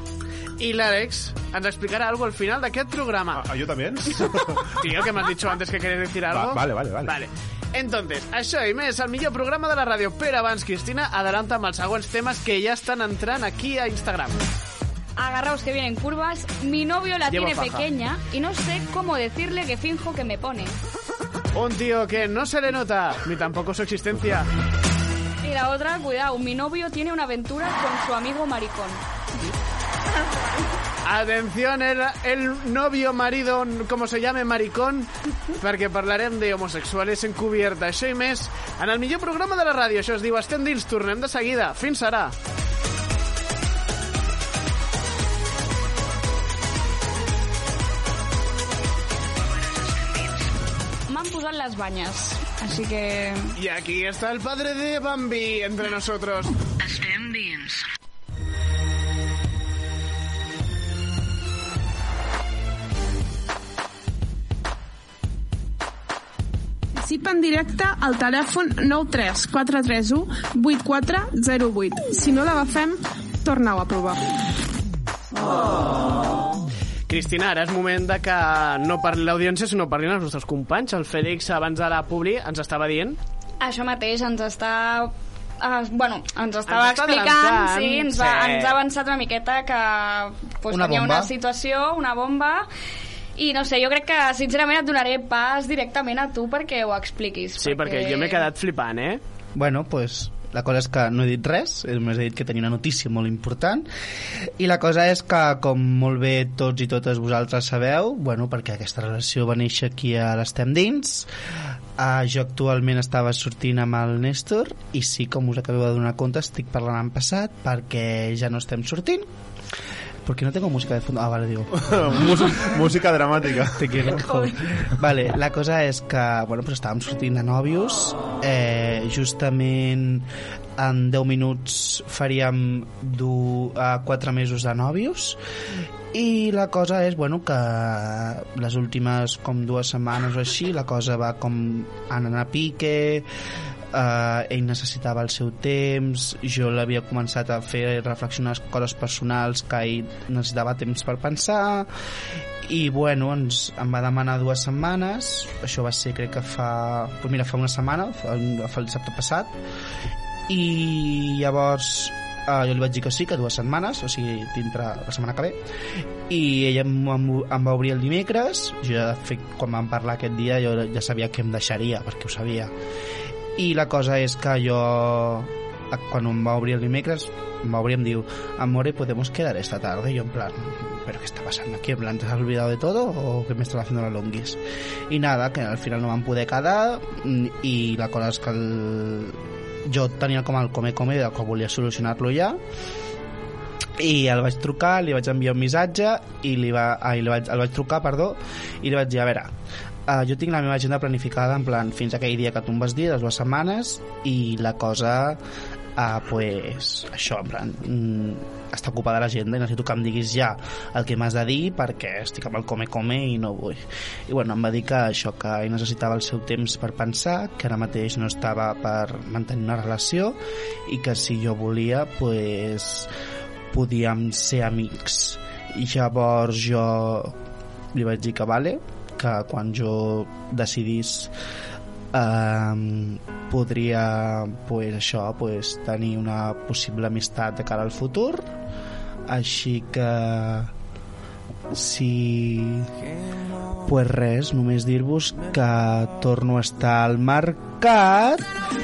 i l'Àlex ens explicarà algo al final d'aquest programa. ¿Ah, yo también? Tío, que me has dicho antes que querías decir algo. Va- vale, vale, vale. Vale. Entonces, això i més, el millor programa de la ràdio. Però abans, Cristina, adelanta amb els següents temes que ja estan entrant aquí a Instagram. Agarraos que vienen curvas. Mi novio la tiene faja. pequeña y no sé cómo decirle que finjo que me pone. Un tío que no se le nota, ni tampoco su existencia. Y la otra, cuidado, mi novio tiene una aventura con su amigo maricón. Atención, el, el novio, marido, como se llame, maricón, perquè parlarem de homosexuales encubierta. Això i més en el millor programa de la ràdio. Això es diu Estem dins, tornem de seguida. Fins ara. M'han posat les banyes, així que... Y aquí está el padre de Bambi entre nosotros. Estem endins. En directe al telèfon 93431 8408. Si no l'agafem, torneu a provar. Cristina, ara és moment de que no parli l'audiència, sinó parlin els nostres companys. El Fèlix, abans de la publi, ens estava dient... Això mateix, ens està... Uh, bueno, ens estava Ens explicant, adelantant, sí, ens, va, sí. ens ha avançat una miqueta que pues, Una tenia bomba. una situació, una bomba, i no sé, jo crec que sincerament et donaré pas directament a tu perquè ho expliquis. Sí, perquè jo m'he quedat flipant, eh? Bueno, pues la cosa és que no he dit res, només he dit que tenia una notícia molt important i la cosa és que, com molt bé tots i totes vosaltres sabeu, bueno, perquè aquesta relació va néixer aquí a l'Estem Dins, uh, jo actualment estava sortint amb el Néstor i sí, com us acabeu de donar compte, estic parlant en passat perquè ja no estem sortint porque no tengo música de fondo. Ah, vale, digo. Música- dramática. Te quiero. Joder. Vale, la cosa és que, bueno, pues estàvem sortint de nòvios, eh, justament en 10 minuts faríem du, uh, 4 mesos de nòvios i la cosa és, bueno, que les últimes com dues setmanes o així, la cosa va com anant a pique, Uh, ell necessitava el seu temps jo l'havia començat a fer reflexionar coses personals que ell necessitava temps per pensar i bueno, ens, em va demanar dues setmanes això va ser crec que fa pues mira, fa una setmana fa, fa el dissabte passat i llavors uh, jo li vaig dir que sí, que dues setmanes o sigui, dintre la setmana que ve i ella em, em, em va obrir el dimecres jo ja, de fet, quan vam parlar aquest dia jo ja sabia que em deixaria perquè ho sabia i la cosa és que jo quan em va obrir el dimecres em va obrir i em diu amore podemos quedar esta tarde? Y yo en plan pero qué está pasando aquí? En plan te has olvidado de todo o que me están haciendo la longuis? Y nada que al final no van poder quedar i la cosa és que el... jo tenia com el come-come de que volia solucionar-lo ja i el vaig trucar, li vaig enviar un missatge i li va, ai, li vaig, el vaig trucar, perdó, i li vaig dir, a veure, uh, jo tinc la meva agenda planificada en plan fins aquell dia que tu em vas dir, les dues setmanes, i la cosa, uh, pues, això, en plan, mm, està ocupada l'agenda i necessito que em diguis ja el que m'has de dir perquè estic amb el come-come i no vull. I bueno, em va dir que això, que ell necessitava el seu temps per pensar, que ara mateix no estava per mantenir una relació i que si jo volia, pues, podíem ser amics i llavors jo li vaig dir que vale que quan jo decidís um, podria pues, això, pues, tenir una possible amistat de cara al futur. Així que si pues res, només dir-vos que torno a estar al mercat